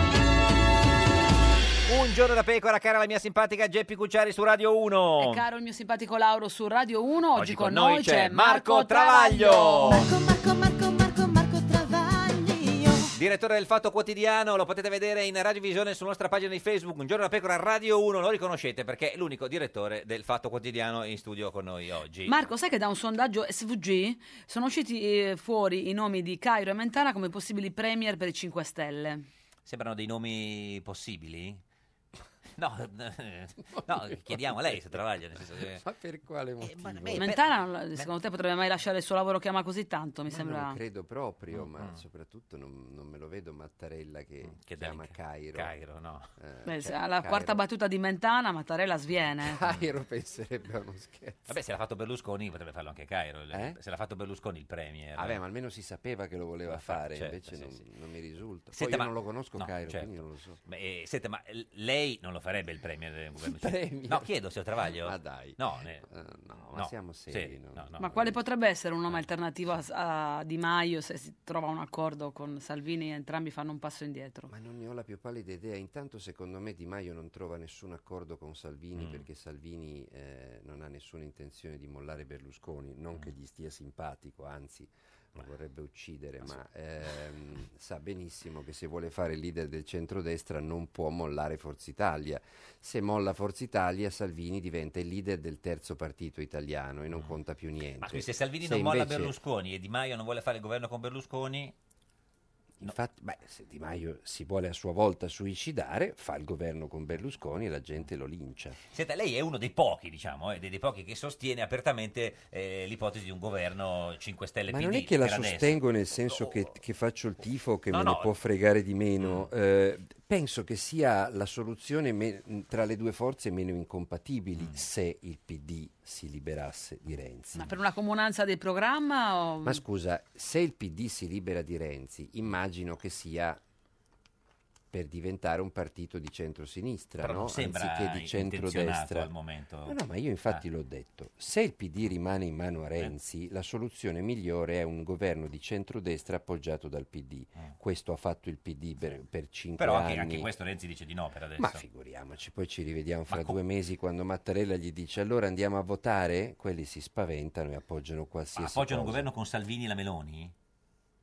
Un giorno da pecora, cara la mia simpatica Geppi Cucciari su Radio 1. E caro il mio simpatico Lauro su Radio 1, oggi, con noi, c'è Marco Travaglio. Travaglio. Direttore del Fatto Quotidiano, lo potete vedere in radiovisione sulla nostra pagina di Facebook, Un giorno da pecora Radio 1, lo riconoscete perché è l'unico direttore del Fatto Quotidiano in studio con noi oggi. Marco, sai che da un sondaggio SVG sono usciti eh, fuori i nomi di Cairo e Mentana come possibili premier per i 5 Stelle. Sembrano dei nomi possibili? No, Eh. no, chiediamo a lei se Travaglio, nel senso che... Ma per quale motivo? Mentana, non- secondo te, potrebbe mai lasciare il suo lavoro che ama così tanto? Mi Ma sembra. Non credo proprio, Mm, ma soprattutto non, non me lo vedo Mattarella che, chiama Cairo. Eh, cioè, Cairo, no. Beh, se alla quarta battuta di Mentana, Mattarella sviene. Cairo penserebbe a uno Eh, scherzo. Eh? Vabbè, se l'ha fatto Berlusconi potrebbe farlo anche Cairo. il- Se l'ha fatto Berlusconi il premier. Vabbè, ma almeno si sapeva che lo voleva fare, certo, invece sì, non, non mi risulta. Poi Senta, io ma- non lo conosco no, Cairo, certo. quindi non lo so. Ma, eh, senta, ma l- lei non lo farebbe il premier del governo? Cioè- premier? No, chiedo se ho travaglio. Ma dai. No, ne- Eh, no, ma siamo sì, seri, no, no. Ma eh. quale potrebbe essere un nome alternativo a, a Di Maio se si trova un accordo con Salvini e entrambi fanno un passo indietro? Ma non ne ho la più pallida idea. Intanto, secondo me, Di Maio non trova nessun accordo con Salvini Mm. perché Salvini eh, non ha nessuna intenzione di mollare Berlusconi. Non Mm. che gli stia simpatico, anzi, lo vorrebbe uccidere. Ma ehm, sa benissimo che se vuole fare il leader del centrodestra non può mollare Forza Italia. Se molla Forza Italia, Salvini diventa il leader del terzo partito italiano e non conta più niente. Mm. Ma scusi, se Salvini non molla invece- Berlusconi e Di Maio non vuole fare il governo con Berlusconi, Infatti, beh, se Di Maio si vuole a sua volta suicidare, fa il governo con Berlusconi e la gente lo lincia. senta, lei è uno dei pochi, diciamo, eh, dei, dei pochi che sostiene apertamente eh, l'ipotesi di un governo 5 Stelle Ma PD non è che la per adesso. sostengo nel senso che, che faccio il tifo, che No, me no. Mm. ne può fregare di meno. Eh, penso che sia la soluzione me- tra le due forze meno incompatibili Mm. se il PD si liberasse di Renzi. Ma per una comunanza del programma? O... Ma scusa, se il PD si libera di Renzi, immagino che sia per diventare un partito di centrosinistra, Però non no? sembra anziché di intenzionato centrodestra. Eh al momento. Ah. No, no, ma io infatti l'ho detto. Se il PD rimane in mano Eh. a Renzi, la soluzione migliore è un governo di centrodestra appoggiato dal PD. Questo ha fatto il PD per, per cinque Eh. Però anni. anche, anche questo Renzi dice di no per adesso. Ma figuriamoci, poi ci rivediamo fra due mesi quando Mattarella gli dice allora andiamo a votare, quelli si spaventano e appoggiano Ma qualsiasi appoggiano un cosa. governo con Salvini e la Meloni?